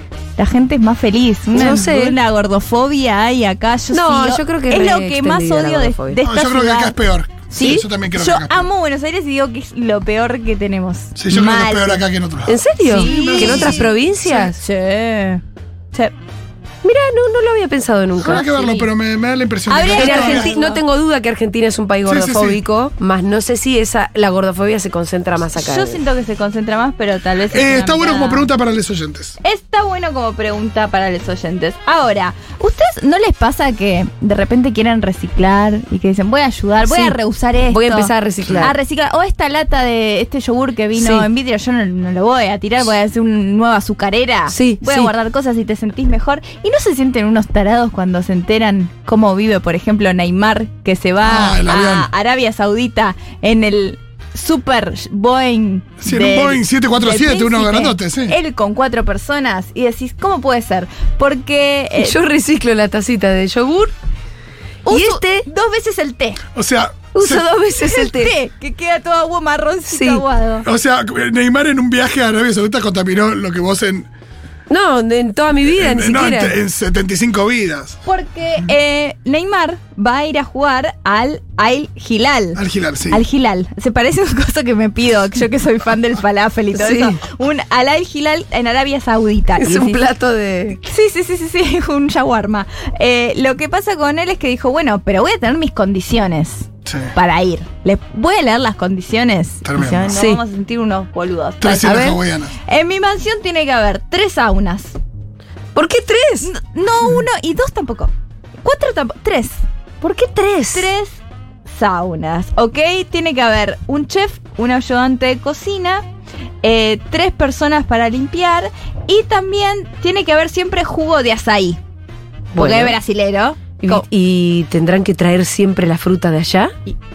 la gente es más feliz? Una, No sé. una gordofobia hay acá. Yo No, sí- yo creo que es re lo que más extendida la odio de, gordofobia. de No, esta yo creo que ciudad. acá es peor. ¿Sí? yo también creo Yo que acá es peor. amo Buenos Aires y digo que es lo peor que tenemos. Sí, yo creo que Mal. es peor acá que en otros ¿En lados. serio? Sí. ¿Que en otras provincias? Sí. Sí. Mira, no, no lo había pensado nunca. Habrá Ah. que verlo, pero me, me da la impresión Habría que que En ver todavía- Argenti- Argentina, no tengo duda que Argentina es un país Sí, sí, sí. gordofóbico, más no sé si esa la gordofobia se concentra más acá. Yo siento que se concentra más, pero tal vez. es Eh, una está bueno mirada. como pregunta para los oyentes. Está bueno como pregunta para los oyentes. Ahora, ¿ustedes no les pasa que de repente quieren reciclar y que dicen, voy a ayudar, voy Sí, a reusar esto? voy a empezar a reciclar. A reciclar. O Ah, oh, esta lata de este yogur que vino Sí. en vidrio, yo no, no lo voy a tirar, voy a hacer una nueva azucarera. Sí, Voy sí. a guardar cosas y te sentís mejor. ¿Y no se sienten unos tarados cuando se enteran cómo vive, por ejemplo, Neymar, que se va Ah, el avión. a Arabia Saudita en el Super Boeing? Sí, en un del- Boeing el 747, uno príncipe, grandote, sí. Él con cuatro personas y decís, ¿cómo puede ser? Porque eh, Yo reciclo la tacita de yogur uso y este dos veces el té. O sea, uso se- dos veces el té. que queda todo agua marroncito Sí. aguado. o sea, Neymar en un viaje a Arabia Saudita contaminó lo que vos en, No, de- en toda mi vida, Eh, en, ni no, en, siquiera. en 75 vidas. Porque eh, Neymar va a ir a jugar al Al Hilal. Al Gilal, sí. Al Hilal. Se parece un cosa que me pido, yo que soy fan del falafel y todo Sí. eso. Un al Al Hilal en Arabia Saudita. es Y un decís, plato de. Sí, sí, sí, sí, sí, un shawarma. Eh, lo que pasa con él es que dijo, bueno, pero voy a tener mis condiciones. Sí. para ir. Les voy a leer las condiciones. Tremendo. Y se van- Nos Sí. vamos a sentir unos boludos. Tres a islas ver, hawaianas. en mi mansión tiene que haber tres saunas, ¿Por qué tres? No, no uno y dos tampoco. Cuatro tampoco. Tres. ¿Por qué tres? Tres saunas, ¿ok? Tiene que haber un chef, un ayudante de cocina, eh, tres personas para limpiar y también tiene que haber siempre jugo de azaí. Porque Bueno. es brasilero. ¿Y, Co- y tendrán que traer siempre la fruta de allá?